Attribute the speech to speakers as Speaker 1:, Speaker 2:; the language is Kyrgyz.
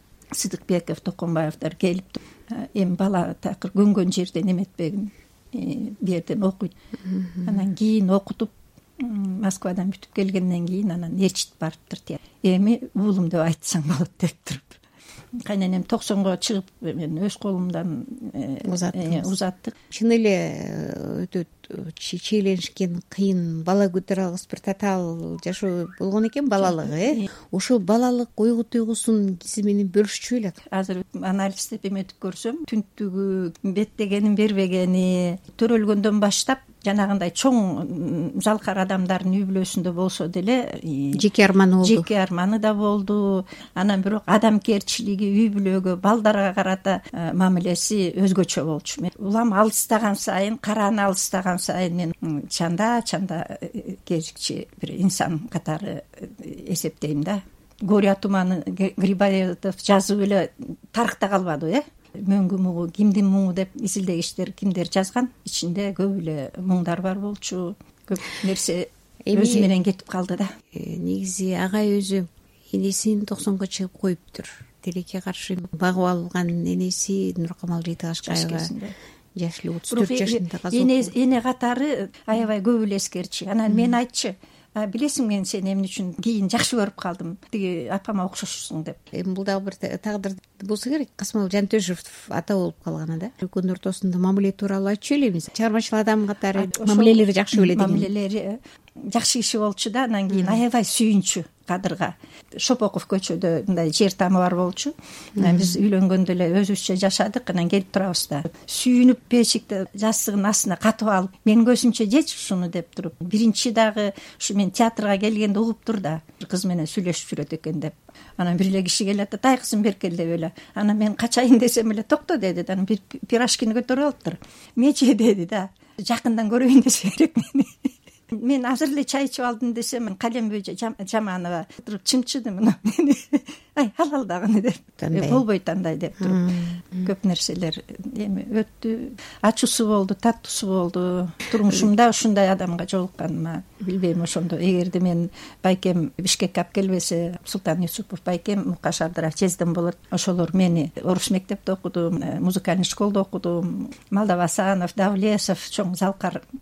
Speaker 1: Сыдыкбеков токонбаевдер келиптир э, эми бала такыр көнгөн жерден эметпегин э, бул окуйт. Анан кийин окутуп москвадан бүтүп келгенден кийин анан ээрчитип барыптыр эми уулум деп айтсаң болот деп туруп. Кайненем токсонго чыгып мен өз колумдан
Speaker 2: узаттыңыз.
Speaker 1: узаттык.
Speaker 2: Чын эле өтө чиеленишкен кыйын бала көтөрө алгыс бир татаал жашоо болгон экен балалыгы э? Ошол балалык уйгу туйгусун сиз менен бөлүшчү беле
Speaker 1: азыр анализдеп эметип көрсөм түнттүгү беттегенин бербегени төрөлгөндөн баштап жанагындай чоң залкар адамдардын үй бүлөсүндө болсо деле
Speaker 2: жеке арманы болду.
Speaker 1: жеке арманы да болду. Анан бирок адамгерчилиги үй бүлөгө балдарга карата э, мамилеси өзгөчө болчу. Улам алыстаган сайын карааны алыстаган сайын мен чанда чанда э, кезикчи бир инсан катары э, эсептейм да. Горе туманы грибоедов жазып эле тарыхта калбадыбы э мөңгү муңу кимдин муңу деп изилдегичтер кимдер жазган ичинде көп эле муңдар бар болчу. Көп нерсе өзү менен кетип калды да.
Speaker 2: Э, негизи агай өзү энесин токсонго чыгып коюптур. Тилекке каршы багып алган энеси нуркамал жетикашкаева жаш эле отуз төрт жашында каза болуп
Speaker 1: эне катары аябай көп эле эскерчи. Анан мен айтчы билесиң мен сени эмне үчүн кийин жакшы көрүп калдым тиги апама окшошсуң деп.
Speaker 2: Эми бул дагы бир тагдыр болсо керек касымалы жантөшев ата болуп калган да. Үлкөндөр ортосунда мамиле тууралуу айтчу элейбиз чыгармачыл адам катары мамилелери жакшы белет экен
Speaker 1: мамилелери жакшы киши болчу да анан кийин аябай сүйүнчү кадырга шопоков көчөдө мындай жер тамы бар болчу. Биз үйлөнгөндө эле өзүбүзчө жашадык анан келип турабыз да. Сүйүнүп печикте жастыгынын астына катып алып менин көзүмчө жечи ушуну деп туруп биринчи дагы ушу мен театрга келгенде угуптур да. Кыз менен сүйлөшүп жүрөт экен деп. Анан бир эле киши келип атат ай кызым бери кел деп эле. Анан мен качайын десем эле токто деди да. Анан бир пирожкини көтөрүп алыптыр мече деди да. Жакындан көрөйүн десе керек мени мен азыр эле чай ичип алдым десем калембүй жаманова туруп чымчыды мына мени. Ай ал ал дагыны деп. Э, болбойт андай деп туруп. Көп нерселер эми өттү. Ачуусу болду таттуусу болду. Турмушумда ушундай адамга жолукканыма билбейм ошондо. Эгерде мен байкем бишкекке алып келбесе султан юсупов байкем мукаш абдырах жездем болот. Ошолор мени орус мектепте окудум э, музыкальный школдо окудум. Малдап асанов давлесов чоң залкар